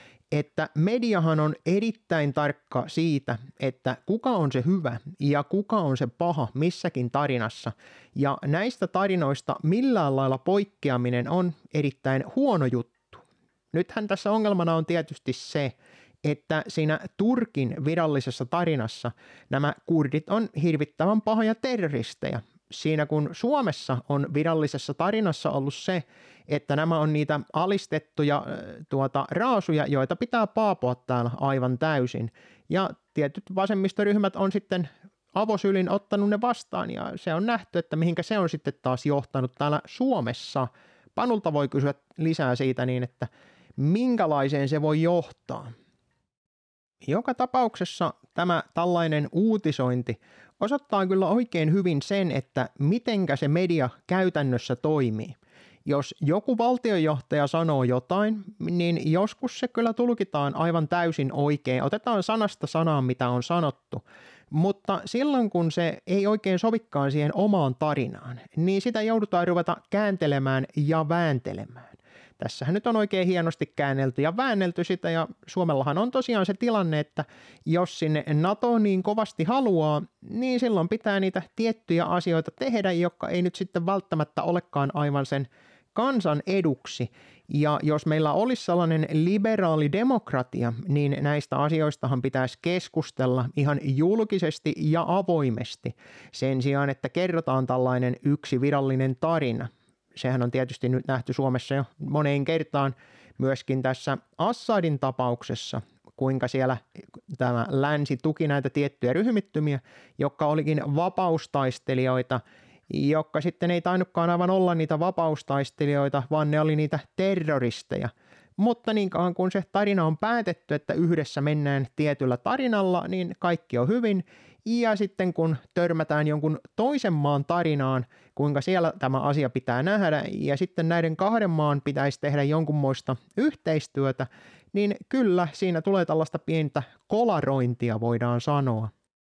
että mediahan on erittäin tarkka siitä, että kuka on se hyvä ja kuka on se paha missäkin tarinassa. Ja näistä tarinoista millään lailla poikkeaminen on erittäin huono juttu. Nythän tässä ongelmana on tietysti se, että siinä Turkin virallisessa tarinassa nämä kurdit on hirvittävän pahoja terroristeja. Siinä kun Suomessa on virallisessa tarinassa ollut se, että nämä on niitä alistettuja tuota, raasuja, joita pitää paapua täällä aivan täysin. Ja tietyt vasemmistoryhmät on sitten avosylin ottanut ne vastaan ja se on nähty, että mihinkä se on sitten taas johtanut täällä Suomessa. Panulta voi kysyä lisää siitä niin, että minkälaiseen se voi johtaa. Joka tapauksessa tämä tällainen uutisointi osoittaa kyllä oikein hyvin sen, että mitenkä se media käytännössä toimii – jos joku valtiojohtaja sanoo jotain, niin joskus se kyllä tulkitaan aivan täysin oikein. Otetaan sanasta sanaan, mitä on sanottu. Mutta silloin, kun se ei oikein sovikaan siihen omaan tarinaan, niin sitä joudutaan ruveta kääntelemään ja vääntelemään. Tässähän nyt on oikein hienosti käännelty ja väännelty sitä, ja Suomellahan on tosiaan se tilanne, että jos sinne NATO niin kovasti haluaa, niin silloin pitää niitä tiettyjä asioita tehdä, jotka ei nyt sitten välttämättä olekaan aivan sen kansan eduksi. Ja jos meillä olisi sellainen liberaali demokratia, niin näistä asioistahan pitäisi keskustella ihan julkisesti ja avoimesti sen sijaan, että kerrotaan tällainen yksi virallinen tarina. Sehän on tietysti nyt nähty Suomessa jo moneen kertaan myöskin tässä Assadin tapauksessa, kuinka siellä tämä länsi tuki näitä tiettyjä ryhmittymiä, jotka olikin vapaustaistelijoita – jotka sitten ei tainnutkaan aivan olla niitä vapaustaistelijoita, vaan ne oli niitä terroristeja. Mutta niin kauan kun se tarina on päätetty, että yhdessä mennään tietyllä tarinalla, niin kaikki on hyvin. Ja sitten kun törmätään jonkun toisen maan tarinaan, kuinka siellä tämä asia pitää nähdä, ja sitten näiden kahden maan pitäisi tehdä jonkunmoista yhteistyötä, niin kyllä siinä tulee tällaista pientä kolarointia voidaan sanoa.